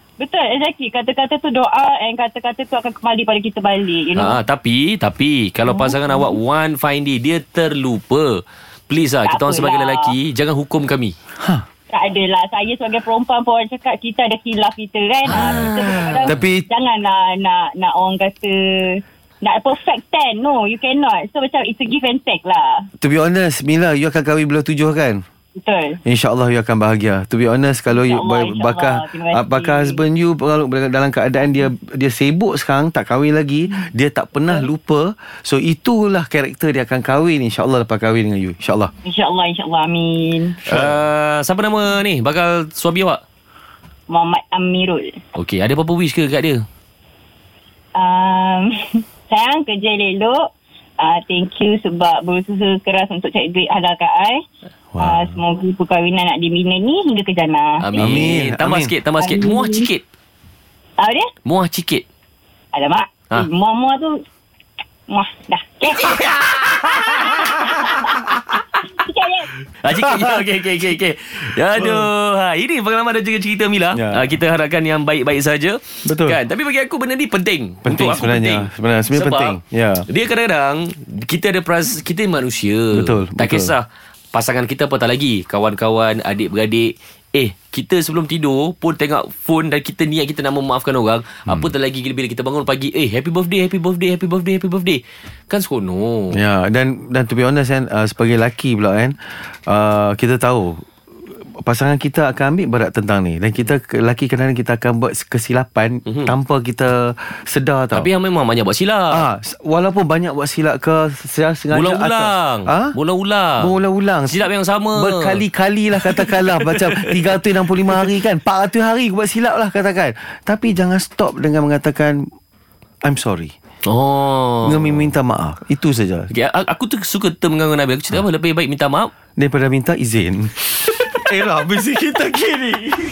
Betul exactly Kata-kata tu doa And kata-kata tu akan kembali pada kita balik You know Ha, tapi tapi kalau pasangan Ya. awak one fine day dia terlupa. Please lah, Tak kita orang sebagai apalah. lelaki jangan hukum kami. Tak adalah Saya sebagai perempuan pun orang cakap Kita ada khilaf kita kan ah. kita kadang-kadang Tapi- Janganlah nak, nak orang kata Nak perfect ten No you cannot So macam it's a give and take lah To be honest Mila you akan kahwin bulan tujuh kan Betul InsyaAllah you akan bahagia To be honest Kalau you InsyaAllah, ba- bakar insyaAllah. Terima ah, Bakar kasih. husband you Kalau dalam keadaan dia Dia sibuk sekarang Tak kahwin lagi Dia tak pernah lupa So itulah karakter dia akan kahwin InsyaAllah lepas kahwin dengan you InsyaAllah InsyaAllah InsyaAllah amin Uh, siapa nama ni? Bakal suami awak? Muhammad Amirul Okey, ada apa-apa wish ke kat dia? Um, sayang kerja elok. Uh, thank you sebab berusaha keras untuk cari duit halal kat I. Wow. Uh, semoga perkahwinan nak dibina ni hingga ke jana. Amin. Amin. Tambah Amin. sikit, tambah sikit. Amin. Muah sikit. Tahu dia? Muah sikit. Alamak. Ha. Ha. Eh, muah-muah tu. Muah. Dah. Eh. Okay. Sekejap je. Ah, cik, ya, okey, okey, okey, okey. Aduh, ha, ini pengalaman dan juga cerita Mila. Ya. Ya. Ha, kita harapkan yang baik-baik saja. Betul. Kan? Tapi bagi aku benda ni penting. Penting Untuk aku sebenarnya. penting. Sebenarnya, sebenarnya Sebab penting. Ya. Dia kadang-kadang kita ada peras kita manusia. Betul, Tak betul. kisah pasangan kita apa tak lagi, kawan-kawan, adik-beradik. Eh, kita sebelum tidur pun tengok phone dan kita niat kita nak memaafkan orang. Hmm. Apa tak lagi bila kita bangun pagi, eh happy birthday, happy birthday, happy birthday, happy birthday. Kan seronok. Ya dan dan to be honest kan uh, sebagai lelaki pula kan uh, kita tahu pasangan kita akan ambil berat tentang ni dan kita lelaki kadang-kadang kita akan buat kesilapan mm-hmm. tanpa kita sedar tau. Mhm. Tapi yang memang banyak buat silap. Ah, s- walaupun banyak buat silap ke secara sengaja Ulang-ulang. atau- Ah? Ulang-ulang. Berulang-ulang. Silap yang sama. Berkali-kali lah katakanlah macam 365 hari kan, 400 hari aku buat silap lah katakan. Tapi jangan stop dengan mengatakan I'm sorry. Oh. Dengan minta maaf. Itu saja. Okay, a- aku tu suka term mengganggu Nabi. Aku cakap apa? Lebih baik minta maaf. Daripada minta izin. Era bisik kita kini.